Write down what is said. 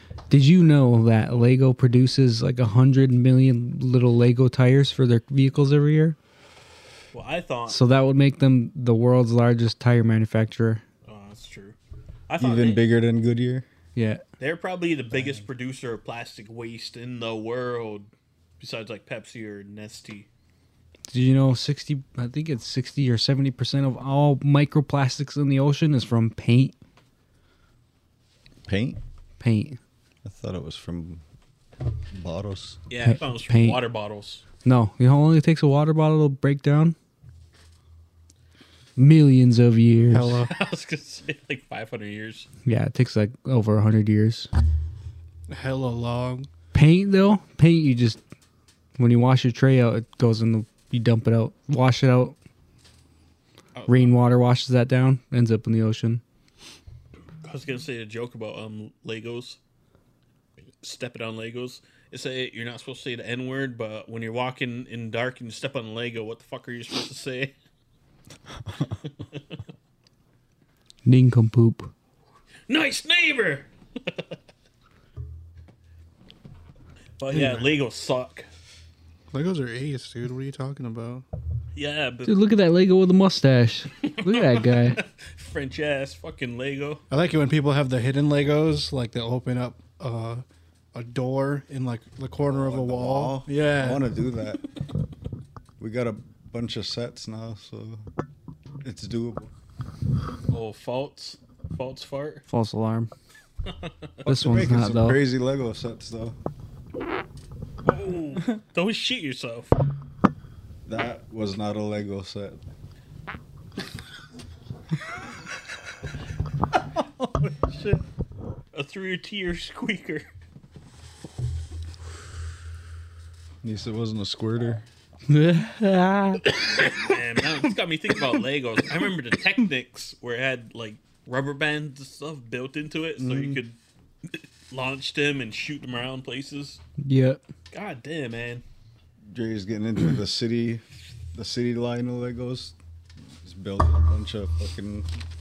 Did you know that Lego produces like a hundred million little Lego tires for their vehicles every year? Well, I thought. So that would make them the world's largest tire manufacturer. oh, that's true. I thought Even they, bigger than Goodyear. Yeah. they're probably the biggest producer of plastic waste in the world, besides like Pepsi or Nestle. Did you know sixty? I think it's sixty or seventy percent of all microplastics in the ocean is from paint. Paint? Paint. I thought it was from bottles. Yeah, I found it was from paint. water bottles. No, you know how long it takes a water bottle to break down? Millions of years. Hello. I was gonna say like 500 years. Yeah, it takes like over hundred years. Hella long. Paint though, paint you just when you wash your tray out, it goes in the you dump it out, wash it out. Oh. Rainwater washes that down, ends up in the ocean. I was gonna say a joke about um Legos. Stepping on Legos. It say you're not supposed to say the N word, but when you're walking in dark and you step on a Lego, what the fuck are you supposed to say? Nincompoop. Nice neighbor. but yeah, Legos suck. Legos are ace, dude. What are you talking about? Yeah, but Dude, look at that Lego with a mustache. Look at that guy. French ass fucking Lego. I like it when people have the hidden Legos, like they'll open up uh, a door in like the corner of a wall. I Yeah. want to do that. we got a bunch of sets now, so it's doable. Oh, false, false fart. False alarm. This one's Making not some though. crazy Lego sets though. Oh, don't shit yourself. That was not a Lego set. Oh, A three-tier squeaker. At least it wasn't a squirter. And now it's got me thinking about Legos. I remember the Technics where it had like rubber bands and stuff built into it, so Mm-hmm. you could launch them and shoot them around places. yep. God damn, man. Jerry's getting into the city, the city line of Legos. He's building a bunch of fucking Do